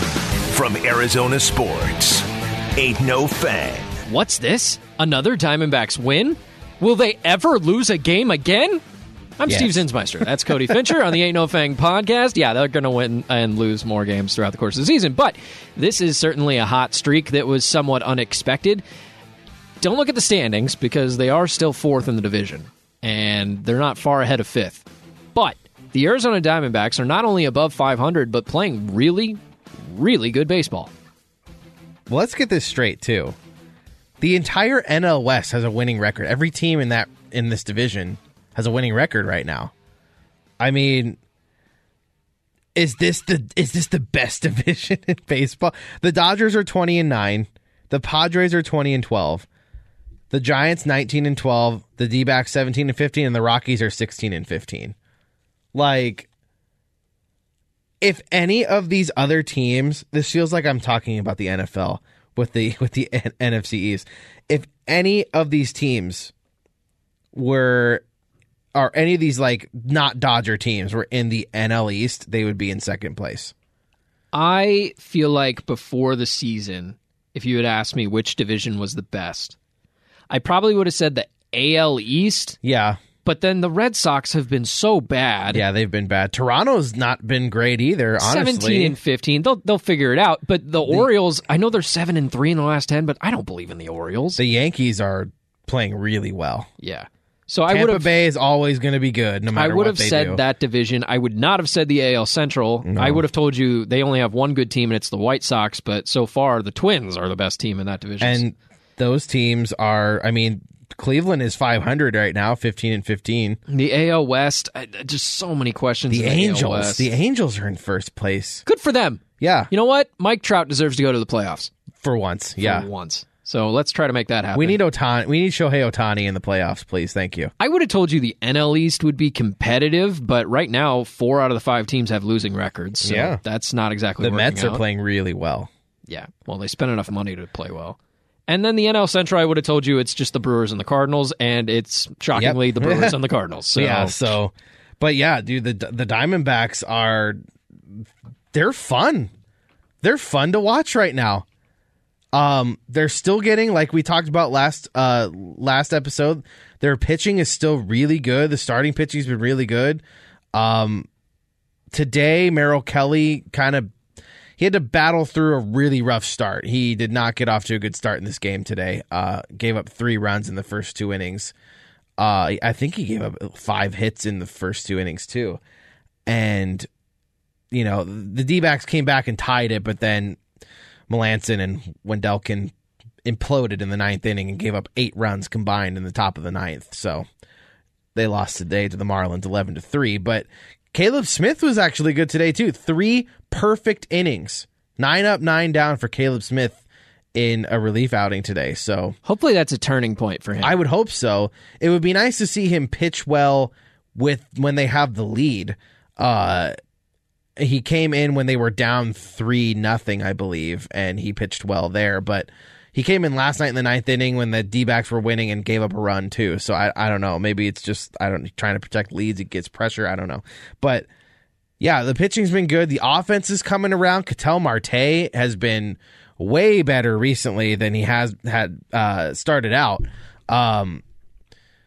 From Arizona Sports, Ain't No Fang. What's this? Another Diamondbacks win? Will they ever lose a game again? I'm Yes. Steve Zinsmeister. That's Cody Fincher on the Ain't No Fang podcast. Yeah, they're going to win and lose more games throughout the course of the season, but this is certainly a hot streak that was somewhat unexpected. Don't look at the standings because they are still fourth in the division, and they're not far ahead of fifth. But the Arizona Diamondbacks are not only above 500, but playing really, really good baseball. Well, let's get this straight too. The entire NL West has a winning record. Every team in that in this division has a winning record right now. I mean, is this the is this the best division in baseball? The Dodgers are 20 and 9. The Padres are 20 and 12. The Giants 19 and 12, the D-backs 17 and 15 and the Rockies are 16 and 15. Like if any of these other teams, this feels like I'm talking about the NFL with the with the N- NFC East. If any of these teams were or any of these like not Dodger teams were in the NL East, they would be in second place. I feel like before the season, if you had asked me which division was the best, I probably would have said the AL East, Yeah. but then the Red Sox have been so bad. Yeah, they've been bad. Toronto's not been great either, honestly. 17 and 15. They'll they'll figure it out, but the, Orioles, I know they're 7 and 3 in the last 10, but I don't believe in the Orioles. the Yankees are playing really well. yeah. So I would Tampa have Bay is always going to be good, no I matter would what have they said do. that division. I would not have said the AL Central. I would have told you they only have one good team and it's the White Sox, but so far the Twins are the best team in that division. And those teams are, I mean, Cleveland is 500 right now, 15 and 15. The AL West, I, I- just so many questions. The in Angels, AL West. the Angels are in first place. good for them. Yeah, You know what? Mike Trout deserves to go to the playoffs for once. for Yeah. once. So let's try to make that happen. We need Otani. We need Shohei Otani in the playoffs, please. Thank you. I would have told you the NL East would be competitive, but right now four out of the five teams have losing records. So Yeah. that's not exactly The working Mets out. are playing really well. Yeah. Well, they spent enough money to play well. And then the NL Central, I would have told you it's just the Brewers and the Cardinals, and it's shockingly the Brewers and the Cardinals. So Yeah. So, but yeah, dude, the the Diamondbacks are they're fun. They're fun to watch right now. Um, they're still getting like we talked about last uh last episode. Their pitching is still really good. The starting pitching's been really good. Um, today Merrill Kelly kind of he had to battle through a really rough start. He did not get off to a good start in this game today. Uh, gave up three runs in the first two innings. Uh, I think he gave up five hits in the first two innings too, and you know the D-backs came back and tied it, but then Melanson and Wendelkin imploded in the ninth inning and gave up eight runs combined in the top of the ninth. So they lost today to the Marlins, eleven to three. But Caleb Smith was actually good today too. Three perfect innings, nine up, nine down for Caleb Smith in a relief outing today. So hopefully that's a turning point for him. I would hope so. It would be nice to see him pitch well with when they have the lead. Uh he came in when they were down three nothing, I believe, and he pitched well there. But he came in last night in the ninth inning when the D backs were winning and gave up a run too. So I I don't know. Maybe it's just I don't trying to protect leads, it gets pressure. I don't know. But yeah, the pitching's been good. The offense is coming around. Cattell Marte has been way better recently than he has had uh, started out. Um,